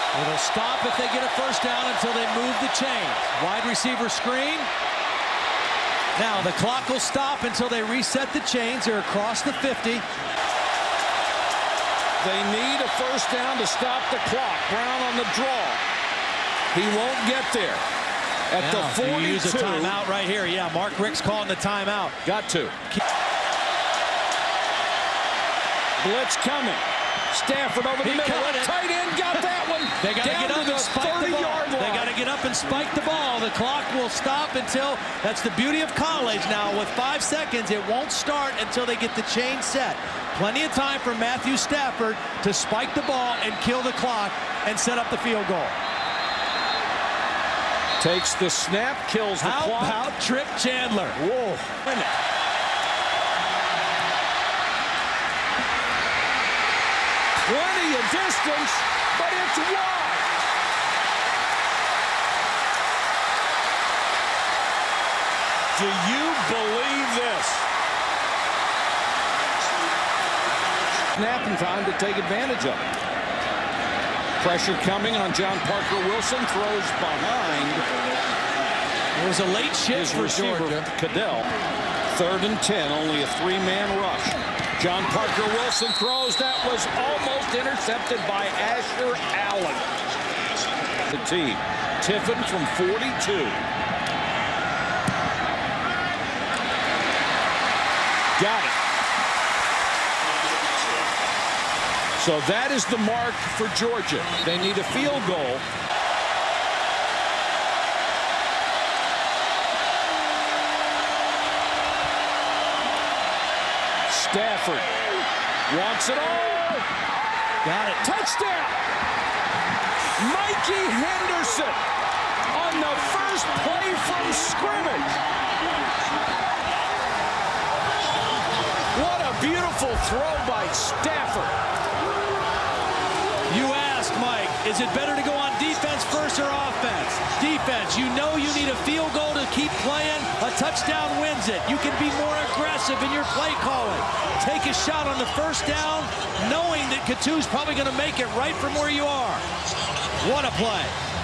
It'll stop if they get a first down until they move the chains. Wide receiver screen. Now the clock will stop until they reset the chains. They're across the 50. They need a first down to stop the clock. Brown on the draw. He won't get there. At Now, the do 42. you use a timeout right here. Yeah, Mark Richt's calling the timeout. Got to. Blitz coming. Stafford over the He middle. Tight end got that one. They got to get up to and spike the ball. They got to get up and spike the ball. The clock will stop until that's the beauty of college. Now with five seconds, it won't start until they get the chain set. Plenty of time for Matthew Stafford to spike the ball and kill the clock and set up the field goal. Takes the snap, kills the How clock. about Tripp Chandler? Whoa. Minute. Plenty of distance, but it's wide. Do you believe this? Snapping time to take advantage of it. Pressure coming on John Parker Wilson. Throws behind It was a late shift his for receiver, Georgia. Caddell. Third and 10, only a three-man rush. John Parker Wilson throws. That was almost intercepted by Asher Allen. The team. Tiffin from 42. Got it. So that is the mark for Georgia. They need a field goal. Stafford wants it all. Got it. Touchdown. Mikey Henderson on the first play from scrimmage. What a beautiful throw by Stafford. You ask, Mike, is it better to go offense? Defense. You know you need a field goal to keep playing. A touchdown wins it. You can be more aggressive in your play calling. Take a shot on the first down, knowing that Coutu's probably going to make it right from where you are. What a play.